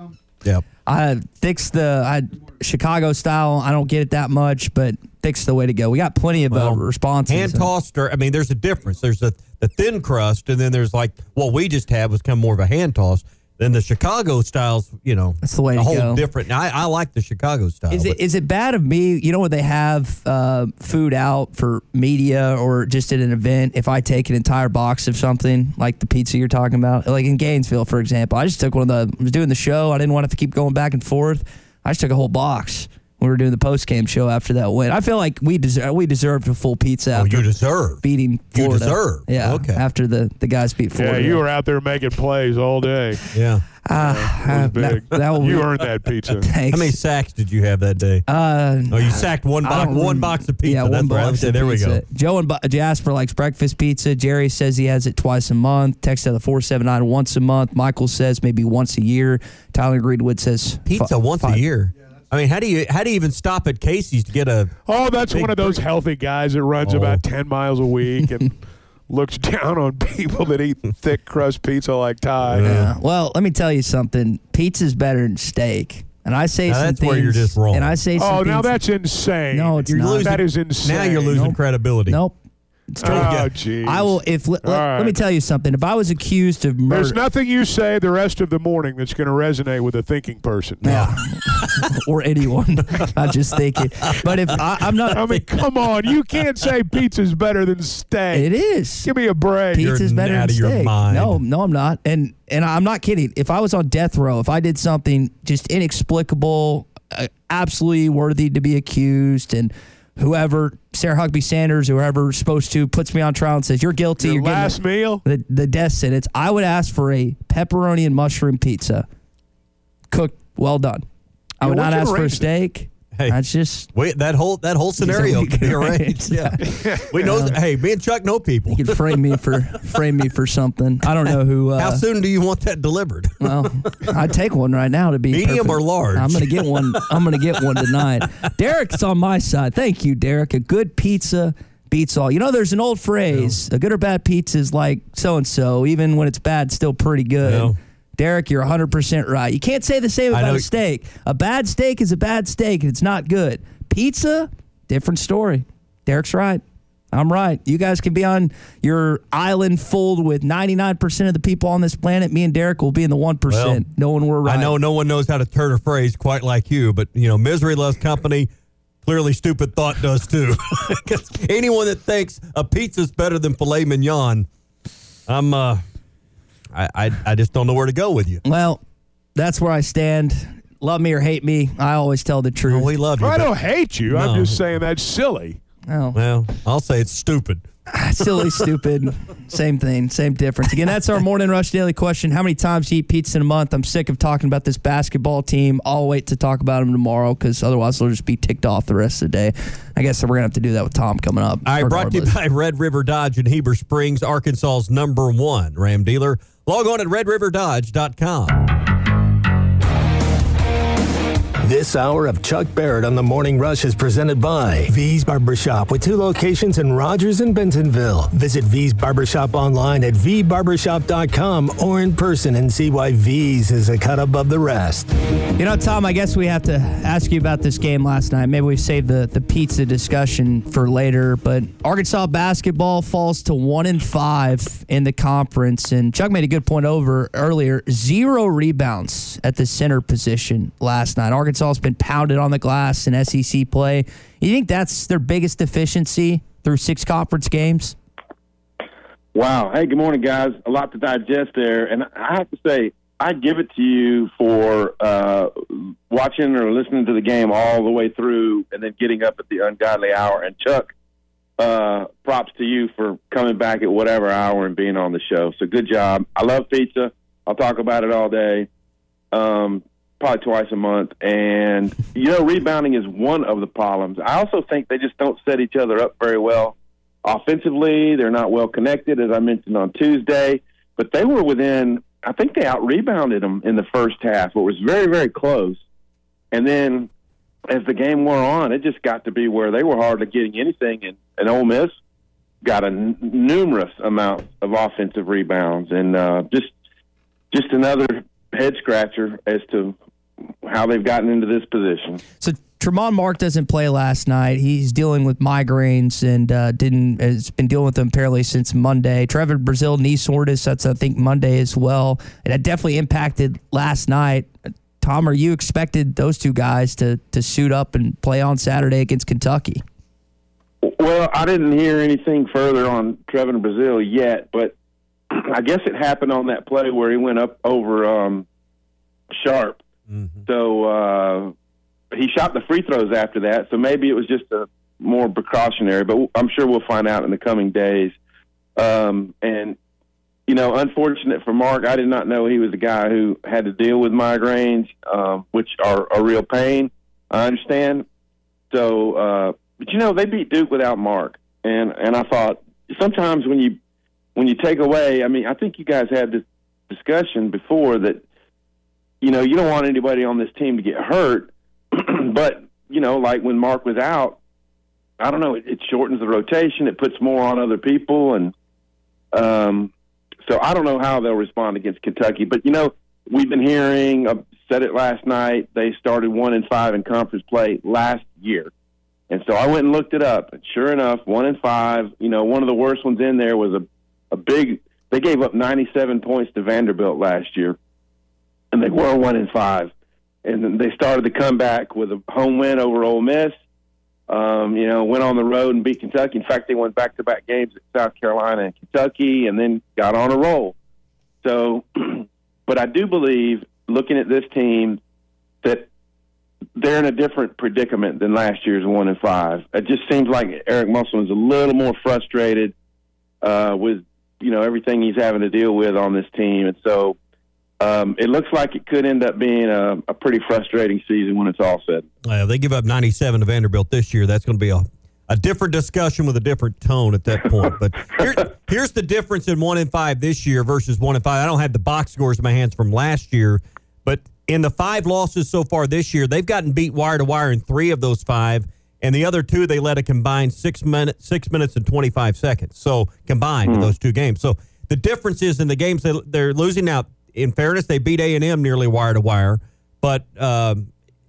Yep. I thick's the I Chicago style. I don't get it that much, but thick's the way to go. We got plenty of uh, responses. Hand tossed, or I mean, there's a difference. There's a the thin crust, and then there's like what we just had was kind of more of a hand toss. Then the Chicago styles, you know, That's the way a to whole go. different. I, I like the Chicago style. Is but- it is it bad of me? You know when they have uh, food out for media or just at an event. If I take an entire box of something like the pizza you're talking about, like in Gainesville, for example, I just took one of the. I was doing the show. I didn't want have to keep going back and forth. I just took a whole box. When We were doing the post game show after that win. I feel like we deserve we deserved a full pizza. Oh, after you deserve. beating Florida. You Florida. deserve. Yeah. Okay. After the the guys beat Florida. Yeah, you were out there making plays all day. Yeah. Ah, It was uh, big. that- that will you be- earned that pizza. Thanks. How many sacks did you have that day? Uh, oh, you sacked one box, don't one rem- box of pizza. Yeah, That's one box Okay, of there we go. Joe and Jasper likes breakfast pizza. Jerry says he has it twice a month. Text out of 479 once a month. Michael says maybe once a year. Tyler Greenwood says Pizza fi- once five- a year. I mean, how do you how do you even stop at Casey's to get a? Oh, that's one of those healthy guys that runs Oh. about 10 miles a week and looks down on people that eat thick crust pizza like Ty. Yeah. Well, let me tell you something. Pizza's better than steak. And I say Now, some that's things. where you're just wrong. And I say oh, some Oh, now that's insane. No, it's You're not. losing. That is insane. Now you're losing Nope. credibility. Nope. It's true. Oh, jeez. I will. If let, let, All let me tell you something. If I was accused of murder, There's nothing you say the rest of the morning that's going to resonate with a thinking person. Yeah. or anyone. I just think it. But if I, I'm not, I mean, come on. You can't say pizza's better than steak. it is. Give me a break. You're Pizza's better than of your steak. mind. No, no, I'm not. And and I'm not kidding. If I was on death row, if I did something just inexplicable, uh, absolutely worthy to be accused, and whoever Sarah Huckabee Sanders, whoever's supposed to, puts me on trial and says you're guilty, Your you're last meal? the the death sentence, I would ask for a pepperoni and mushroom pizza, cooked, well done. I Yeah, would not ask for a steak. Hey. That's just Wait, that whole that whole scenario could be can arranged. arrange. Yeah, we know. hey, me and Chuck know people. you can frame me for frame me for something. I don't know who. Uh, How soon do you want that delivered? Well, I'd take one right now to be Medium perfect. or large? I'm gonna get one. I'm gonna get one tonight. Derek's on my side. Thank you, Derek. A good pizza beats all. You know, there's an old phrase: a good or bad pizza is like so and so. Even when it's bad, still pretty good. Yeah. Derek, you're 100% right. You can't say the same about a steak. A bad steak is a bad steak, and it's not good. Pizza, different story. Derek's right. I'm right. You guys can be on your island full with 99% of the people on this planet. Me and Derek will be in the 1%. Well, knowing we're right. I know no one knows how to turn a phrase quite like you, but you know, misery loves company. Clearly, stupid thought does too. 'Cause anyone that thinks a pizza's better than filet mignon, I'm uh, I, I I just don't know where to go with you. Well, that's where I stand. Love me or hate me, I always tell the truth. Well, we love you. I but- don't hate you. I'm No. just saying that's silly. Oh. Well, I'll say it's stupid. Ah, silly, stupid. Same thing, same difference. Again, that's our morning rush daily question. How many times do you eat pizza in a month? I'm sick of talking about this basketball team. I'll wait to talk about them tomorrow because otherwise they'll just be ticked off the rest of the day. I guess we're going to have to do that with Tom coming up. All right, brought to you regardless. by Red River Dodge in Heber Springs, Arkansas's number one Ram dealer. Log on at redriverdodge.com. This hour of Chuck Barrett on the Morning Rush is presented by V's Barbershop with two locations in Rogers and Bentonville. Visit V's Barbershop online at vbarbershop.com or in person and see why V's is a cut above the rest. You know, Tom, I guess we have to ask you about this game last night. Maybe we save the, the pizza discussion for later, but Arkansas basketball falls to one and five in the conference. And Chuck made a good point over earlier. Zero rebounds at the center position last night. Arkansas has been pounded on the glass in SEC play. You think that's their biggest deficiency through six conference games? Wow. Hey, good morning, guys. A lot to digest there. And I have to say, I give it to you for uh, watching or listening to the game all the way through and then getting up at the ungodly hour. And Chuck, uh, props to you for coming back at whatever hour and being on the show. So good job. I love pizza. I'll talk about it all day, um, probably twice a month. And, you know, rebounding is one of the problems. I also think they just don't set each other up very well offensively. They're not well connected, as I mentioned on Tuesday. But they were within, I think they out rebounded them in the first half. It was very, very close. And then as the game wore on, it just got to be where they were hardly getting anything. And, and Ole Miss got a n- numerous amount of offensive rebounds. And uh, just just another head scratcher as to how they've gotten into this position. So, Tramon Mark doesn't play last night. He's dealing with migraines and uh, didn't has been dealing with them apparently since Monday. Trevon Brazile knee soreness. That's I think Monday as well. And that definitely impacted last night. Tom, are you expected those two guys to to suit up and play on Saturday against Kentucky? Well, I didn't hear anything further on Trevon Brazile yet, but I guess it happened on that play where he went up over um, Sharp. Mm-hmm. So uh, he shot the free throws after that. So maybe it was just a more precautionary, but I'm sure we'll find out in the coming days. Um, and you know, unfortunate for Mark, I did not know he was a guy who had to deal with migraines, um, which are a real pain. I understand. So, uh, but you know, they beat Duke without Mark, and and I thought sometimes when you when you take away, I mean, I think you guys had this discussion before that, you know, you don't want anybody on this team to get hurt, but you know, like when Mark was out, I don't know, it, it shortens the rotation, it puts more on other people, and um, so I don't know how they'll respond against Kentucky. But you know, we've been hearing, uh, said it last night, they started one and five in conference play last year. And so I went and looked it up. And sure enough, one and five. You know, one of the worst ones in there was a a big. They gave up 97 points to Vanderbilt last year, and they were one in five. And they started the comeback with a home win over Ole Miss. Um, you know, went on the road and beat Kentucky. In fact, they went back to back games at South Carolina and Kentucky, and then got on a roll. So, but I do believe, looking at this team, that they're in a different predicament than last year's one and five. It just seems like Eric Musselman is a little more frustrated uh, with you know everything he's having to deal with on this team, and so um, it looks like it could end up being a, a pretty frustrating season when it's all said. Uh, they give up 97 to Vanderbilt this year. That's going to be a, a different discussion with a different tone at that point. But here, here's the difference in one and five this year versus one and five. I don't have the box scores in my hands from last year, but in the five losses so far this year, they've gotten beat wire to wire in three of those five and the other two they led a combined six minutes, six minutes and twenty five seconds. So combined in hmm. those two games. So the difference is in the games they, they're losing now. In fairness, they beat A and M nearly wire to wire, but um,